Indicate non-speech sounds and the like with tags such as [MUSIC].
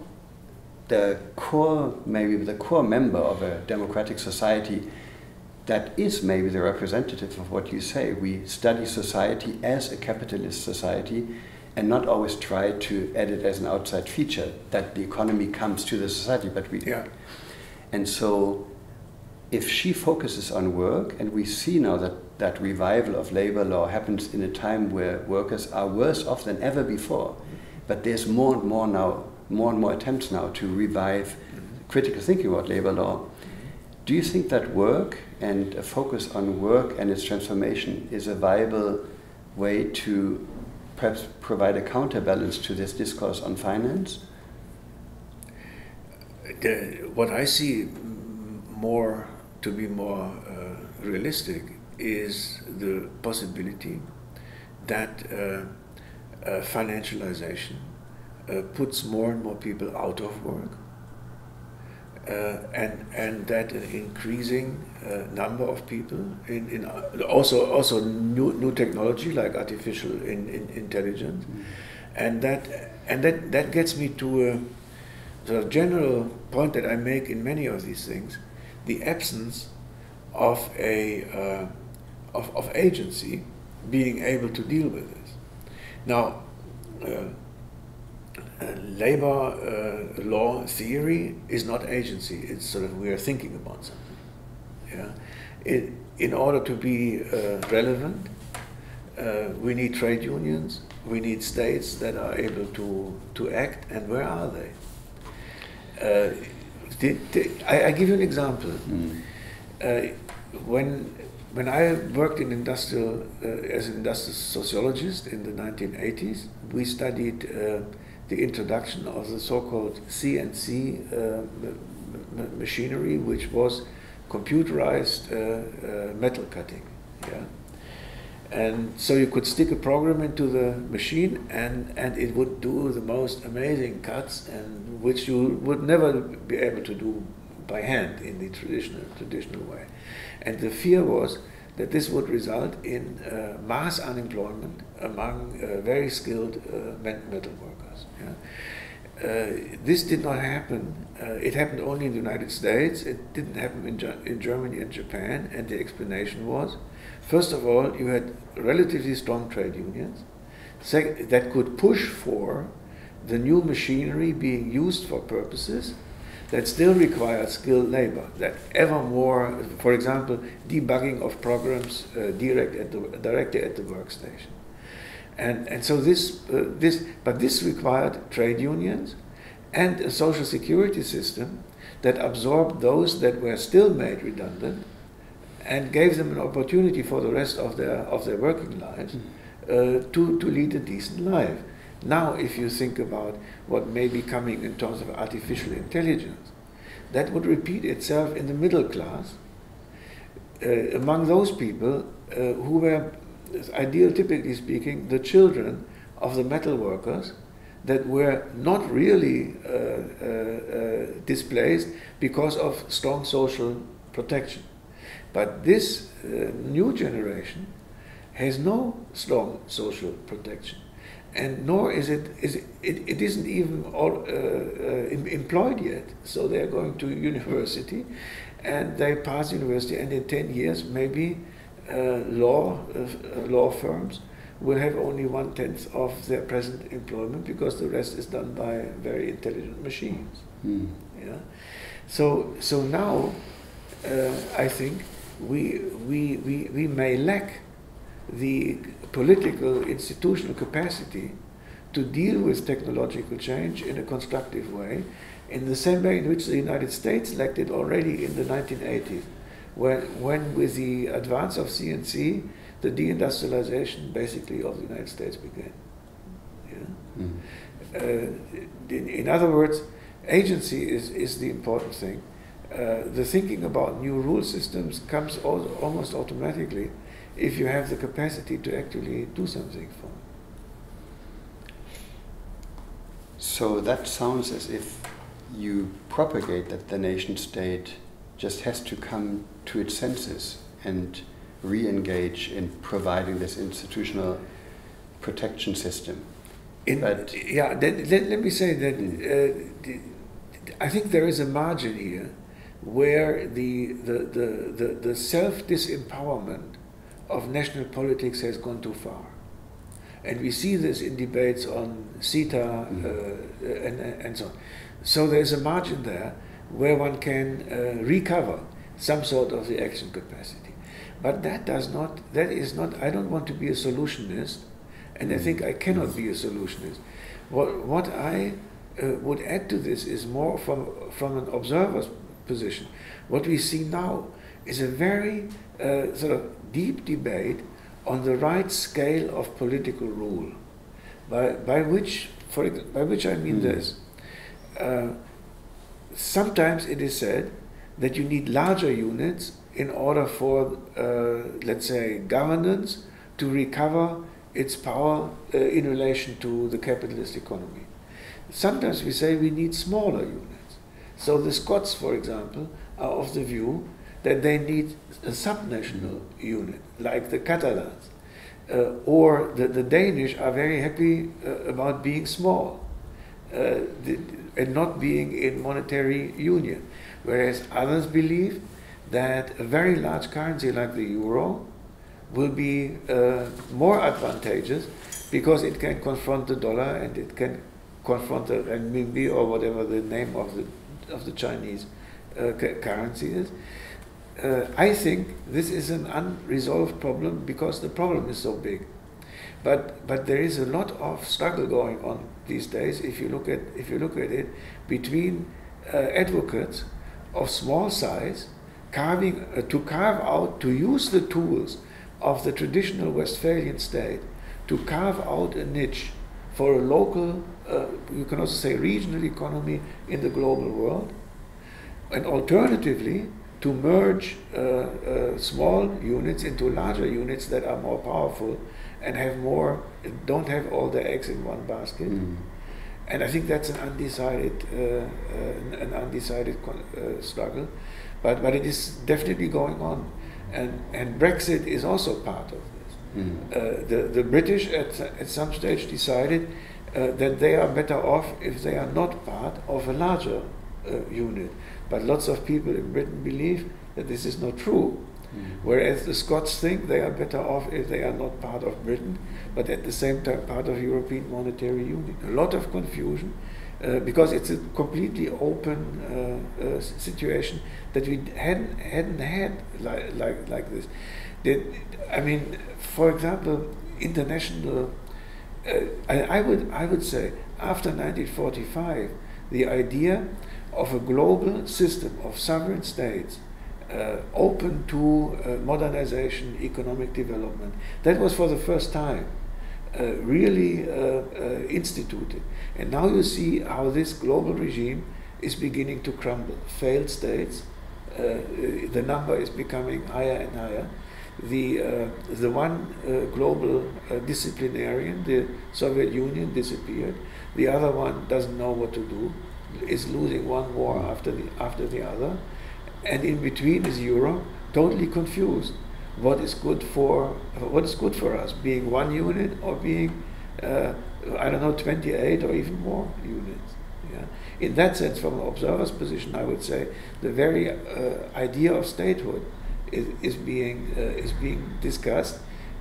the core, maybe the core member of a democratic society that is maybe the representative of what you say. We study society as a capitalist society and not always try to add it as an outside feature that the economy comes to the society, but we. Yeah. And so, if she focuses on work, and we see now that that revival of labor law happens in a time where workers are worse off than ever before, but there's more and more now more and more attempts now to revive critical thinking about labor law. Do you think that work and a focus on work and its transformation is a viable way to perhaps provide a counterbalance to this discourse on finance? The, what I see more to be more uh, realistic is the possibility that uh, uh, financialization uh, puts more and more people out of work uh, and and that an increasing uh, number of people in, in also also new new technology like artificial in, in intelligence, mm. and that and that that gets me to a sort of general point that I make in many of these things, the absence of a uh, of, of agency being able to deal with this. Now. Uh, labor uh, law theory is not agency. It's sort of we are thinking about something. Yeah, it, in order to be uh, relevant, uh, we need trade unions. We need states that are able to to act. And where are they? Uh, I, I, give you an example. Mm. when when I worked in industrial as an industrial sociologist in the 1980s, we studied the introduction of the so-called CNC uh, machinery, which was computerized uh, uh, metal cutting. Yeah? And so you could stick a program into the machine and, and it would do the most amazing cuts and which you would never be able to do by hand in the traditional traditional way. And the fear was that this would result in uh, mass unemployment among uh, very skilled uh, metal workers. Yeah? Uh, this did not happen. Uh, it happened only in the United States. It didn't happen in, in Germany and Japan. And the explanation was, first of all, you had relatively strong trade unions that could push for the new machinery being used for purposes that still require skilled labor, that ever more, for example, debugging of programs uh, direct at the, directly at the workstation. And, and so this, uh, this, but this required trade unions and a social security system that absorbed those that were still made redundant and gave them an opportunity for the rest of their, of their working lives uh, to, to lead a decent life. Now, if you think about what may be coming in terms of artificial intelligence, that would repeat itself in the middle class uh, among those people uh, who were, ideal typically speaking, the children of the metal workers that were not really uh, uh, uh displaced because of strong social protection. But this uh, new generation has no strong social protection and nor is it is it, it, it isn't even all, uh, uh, employed yet. So they are going to [LAUGHS] university, and they pass university, and in ten years maybe law uh, law firms will have only one tenth of their present employment because the rest is done by very intelligent machines. Mm. Yeah, so so now uh, I think we we we we may lack the political institutional capacity to deal with technological change in a constructive way, in the same way in which the United States lacked it already in the 1980s, when, when with the advance of CNC, the deindustrialization basically of the United States began. Yeah? Mm-hmm. Uh, in, in, other words, agency is, is the important thing. Uh, the thinking about new rule systems comes almost automatically if you have the capacity to actually do something for them. So that sounds as if you propagate that the nation state just has to come to its senses and re engage in providing this institutional protection system. In, but yeah, let, let, let, me say that uh, I think there is a margin here where the, the, the, the, the self disempowerment of national politics has gone too far. And we see this in debates on CETA mm-hmm. uh, and, and so on. So there's a margin there where one can uh, recover some sort of the action capacity. But that does not, that is not, I don't want to be a solutionist, and I think I cannot be a solutionist. What, what I uh, would add to this is more from, from an observer's position. What we see now is a very uh, sort of deep debate on the right scale of political rule, by, by, which, for, by which I mean mm. this. Uh, sometimes it is said that you need larger units in order for, uh, let's say, governance to recover its power uh, in relation to the capitalist economy. Sometimes we say we need smaller units So the Scots, for example, are of the view that they need a subnational unit, like the Catalans. Uh, or the, the Danish are very happy uh, about being small uh, the, and not being in monetary union. Whereas others believe that a very large currency like the euro will be uh, more advantageous because it can confront the dollar and it can confront the renminbi or whatever the name of the of the Chinese uh, currency is. Uh, I think this is an unresolved problem because the problem is so big. But but there is a lot of struggle going on these days. If you look at if you look at it between uh, advocates of small size carving uh, to carve out to use the tools of the traditional Westphalian state to carve out a niche for a local, uh, you can also say regional economy in the global world, and alternatively to merge uh, uh, small units into larger units that are more powerful and have more, don't have all their eggs in one basket. Mm. And I think that's an undecided, uh, uh, an undecided uh, struggle, but but it is definitely going on, and and Brexit is also part of this. Mm. the the British at at some stage decided that they are better off if they are not part of a larger unit, but lots of people in Britain believe that this is not true. Mm. Whereas the Scots think they are better off if they are not part of Britain, but at the same time part of European Monetary Union. A lot of confusion uh, because it's a completely open uh, uh, situation that we hadn't hadn't had like like, like this. That, I mean, for example, international. Uh, I, I would I would say after 1945, the idea of a global system of sovereign states uh, open to uh, modernization, economic development. That was for the first time uh, really uh, uh, instituted. And now you see how this global regime is beginning to crumble. Failed states, uh, the number is becoming higher and higher. The, the one global disciplinarian, the Soviet Union, disappeared. The other one doesn't know what to do, is losing one war after the, after the other and in between is Europe, totally confused. What is good for what is good for us, being one unit or being uh, I don't know 28 or even more units. Yeah. In that sense, from an observer's position, I would say the very uh, idea of statehood is, is being uh, is being discussed,